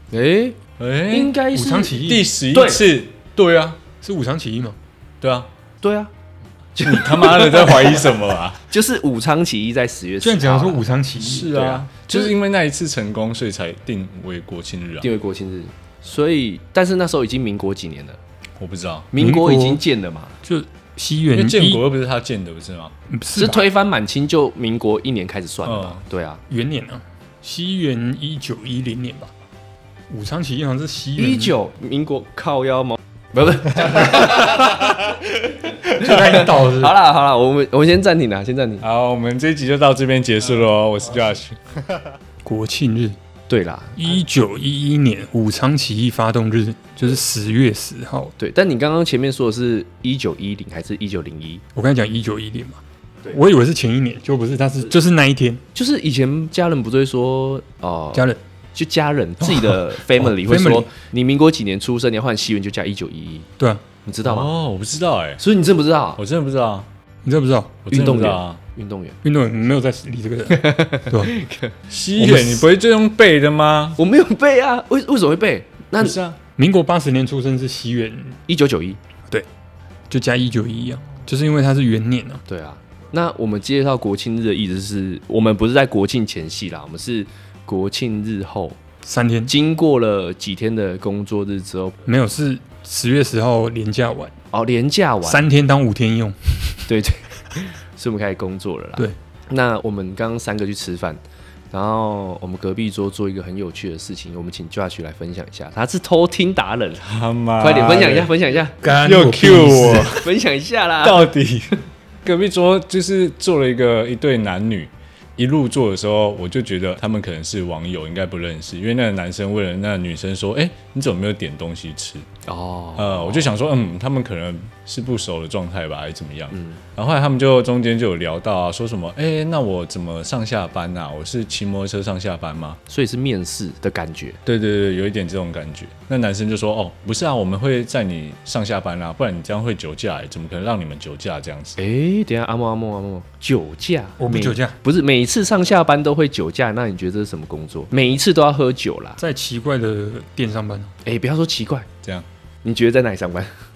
哎，哎应，该武昌是起第义？十一对次，对啊，是武昌起义吗？对啊，对啊，你他妈的在怀疑什么啊？就是武昌起义在十月10号啦，居然讲说武昌起义，是对啊啊，就是因为那一次成功，所以才定为国庆日啊。定为国庆日，所以但是那时候已经民国几年了，我不知道，民国已民国经建了嘛，就西因元为一建国又不是他建的，不是吗？嗯是是吧推翻满清就民国一年开始算了嘛？对啊，元年啊，西元一九一零年吧。武昌起义好像是西元一，九民国靠腰毛，不不，就开始倒是好啦好啦，我们我们先暂停啦，先暂停。好，我们这一集就到这边结束喽。我是 Josh，国庆日，对啦，一九一一年武昌起义发动日就是十月十号。对，但你刚刚前面说的是一九一零还是一九零一？我刚才讲一九一零嘛，我以为是前一年，就不是，但是就是那一天，就是以前家人不是会说哦、家人就家人自己哦的 family 会说， family 你民国几年出生，你要换西元就加一九一一，对啊，你知道吗？哦，我不知道哎，所以你真不知道我真的不知道啊，你知道不知道？我真的不知道啊。运动员？运动员没有在理这个 人，对吧？西元你不会就用背的吗？我没有背啊，为为什么会背？那不是啊，民国八十年出生是西元，一九九一，就加一九一啊，就是因为他是元年啊，对啊。那我们介绍国庆日的意思是，我们不是在国庆前夕啦，我们是国庆日后，三天经过了几天的工作日之后，没有是十月十号连假完，哦，连假完，三天当五天用，对 对，所以我们开始工作了啦。对，那我们刚刚三个去吃饭，然后我们隔壁桌做一个很有趣的事情，我们请 Josh 来分享一下，他是偷听达人，他啊妈快点分享一的下，分享一下，干又我屁 Q 我事，分享一下啦。 到底隔壁桌就是坐了一个一对男女，一入座的时候，我就觉得他们可能是网友，应该不认识，因为那个男生问了那个女生说：“哎、你怎么没有点东西吃哦？”，呃，我就想说，嗯，他们可能是不熟的状态吧，还是怎么样？然后后来他们就中间就有聊到、啊，说什么：“哎、那我怎么上下班啊？我是骑摩托车上下班吗？”所以是面试的感觉，对对对，有一点这种感觉。那男生就说：“哦，不是啊，我们会在你上下班啦、啊不然你这样会酒驾、欸，怎么可能让你们酒驾这样子？”哎，等一下阿莫阿莫阿莫，酒驾，我不每酒驾，不是每一次上下班都会酒驾，那你觉得这是什么工作？每一次都要喝酒啦？ 在奇怪的店上班啊，哎，不要说奇怪，这样。你觉得在哪里上班？